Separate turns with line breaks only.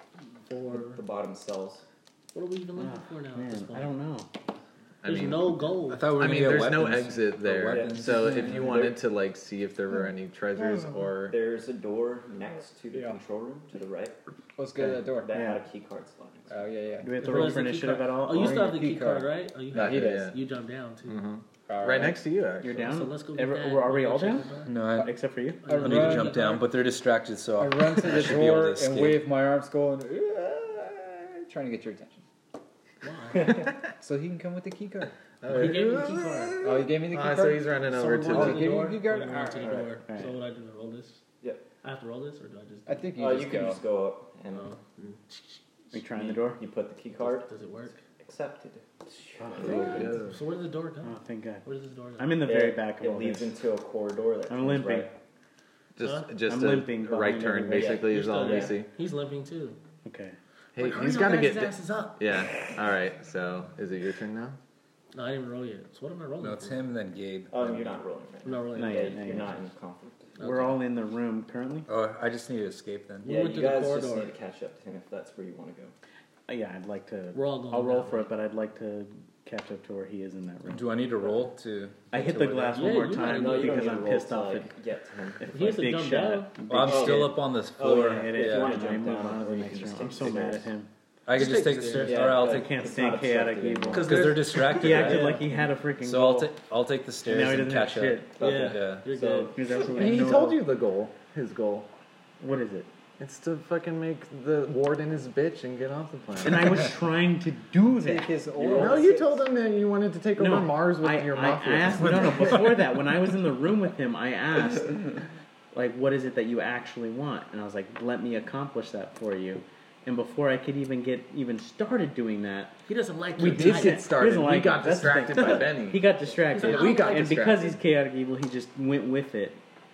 Or
the bottom cells.
what are we even looking for now at
Ah,
this
I
point?
don't know.
I
There's
mean,
no goal.
I thought we were
I
gonna
mean,
get
there's no
weapons.
exit
Or
there.
weapons.
So if you wanted to like see if there were any treasures or
There's a door next to the
Yeah.
control room to the right
let's go to that door.
that had a key card slot.
Uh,
inside.
Oh yeah, yeah.
Do we have to
Who
roll
has the
for
key
initiative
card?
at all?
Oh, you
Or
still have the
your
key
key
card,
card.
right? Oh, you
Yeah,
have
he
it.
does.
You jumped down too.
Mm-hmm.
All
right, next to you. Actually.
You're down.
So let's go. Get
Every,
that.
are we all
Check
down?
the door.
No, I,
Except for you.
Oh,
I
you
need to
run,
jump
you
down,
run.
but they're distracted, so
I run to the
should be able to
door and
escape.
wave my arms, going "Ah," trying to get your attention,
Why?
so he can come with the key card.
He gave me the key card.
Oh, he gave me the key
Ah,
card.
so he's running
Someone
over to
walked
Oh,
in
he
the
the.
gave you
door.
the key card?
Someone walked in the door.
Alright.
So what do I do? Roll this?
Yep.
I have to roll this, or do I just?
I think you
Uh,
just
you can
go.
just go up and
Oh.
We trying
you,
the door.
You put the key card.
Does, does it work?
Accepted.
So where did the door go?
Oh, thank God.
Where does this door go?
I'm in the very back of
It
all
leads
this.
into a corridor. That
I'm
turns
limping.
Right.
Just,
Huh?
just
I'm
a
limping
right
behind
turn,
everybody.
basically,
You're
is
still
all we
there.
see.
He's limping too.
Okay.
Hey,
Hurry
he's
up,
gonna
guys,
get.
his
di-
ass is up.
Yeah. All right. So, is it your turn now?
No, I didn't roll yet. So what am I rolling?
no, it's
for?
him and then Gabe.
Um, you're not rolling right
I'm
now.
not rolling.
No,
Yeah,
yeah,
you're
yeah.
not in conflict.
We're
Okay.
all in the room currently.
Oh, I just need to escape then.
We
yeah,
went
you
to the
guys just
corridor.
need to catch up to him if that's where you want to go.
Uh, Yeah, I'd like to.
We're all going
I'll roll
that
for
way.
it, but I'd like to catch up to where he is in that room.
Do I need to roll to?
I
get
hit
to
the
where
glass
they-
Yeah,
one more
you gotta
time
go. You don't
need
because
to
I'm
roll
pissed
to,
off
like,
at
Get to him.
if
He
my
has to
big
jump down.
shot.
Well, I'm
Oh,
still
yeah.
up on this
Oh,
floor.
yeah.
It is.
If you wanna
I
jump
move
down,
on to the
you
next
can
room.
just
I'm
take
so
the
mad at
stairs.
him.
I could
Just
just
take
take the
the
stairs,
stairs.
or I'll
but
take
I can't
it's
stand
not
chaotic
accepted
evil.
anymore.
because they're distracted.
He acted
right?
like he had a freaking
so I'll
goal.
take I'll take the stairs
Now he
and
doesn't have
catch up.
shit.
Yeah,
Yeah.
you're
So-
good.
He's absolutely no-
the goal. His goal.
What is it?
It's to fucking make the warden his bitch and get off the planet.
And I was trying to do
Take
that.
his
no,
oil.
you told him that you wanted to take over
No,
Mars with
I,
your
I
mafia.
asked, no, no, before that, when I was in the room with him, I asked, like, what is it that you actually want? And I was like, let me accomplish that for you. And before I could even get even started doing that,
He doesn't like
we
your
did
type.
get
started.
He doesn't
We
like
got
it. That's the
distracted
thing.
by Benny.
He got distracted.
Yeah, we
got
and because he's chaotic evil, he just went with it.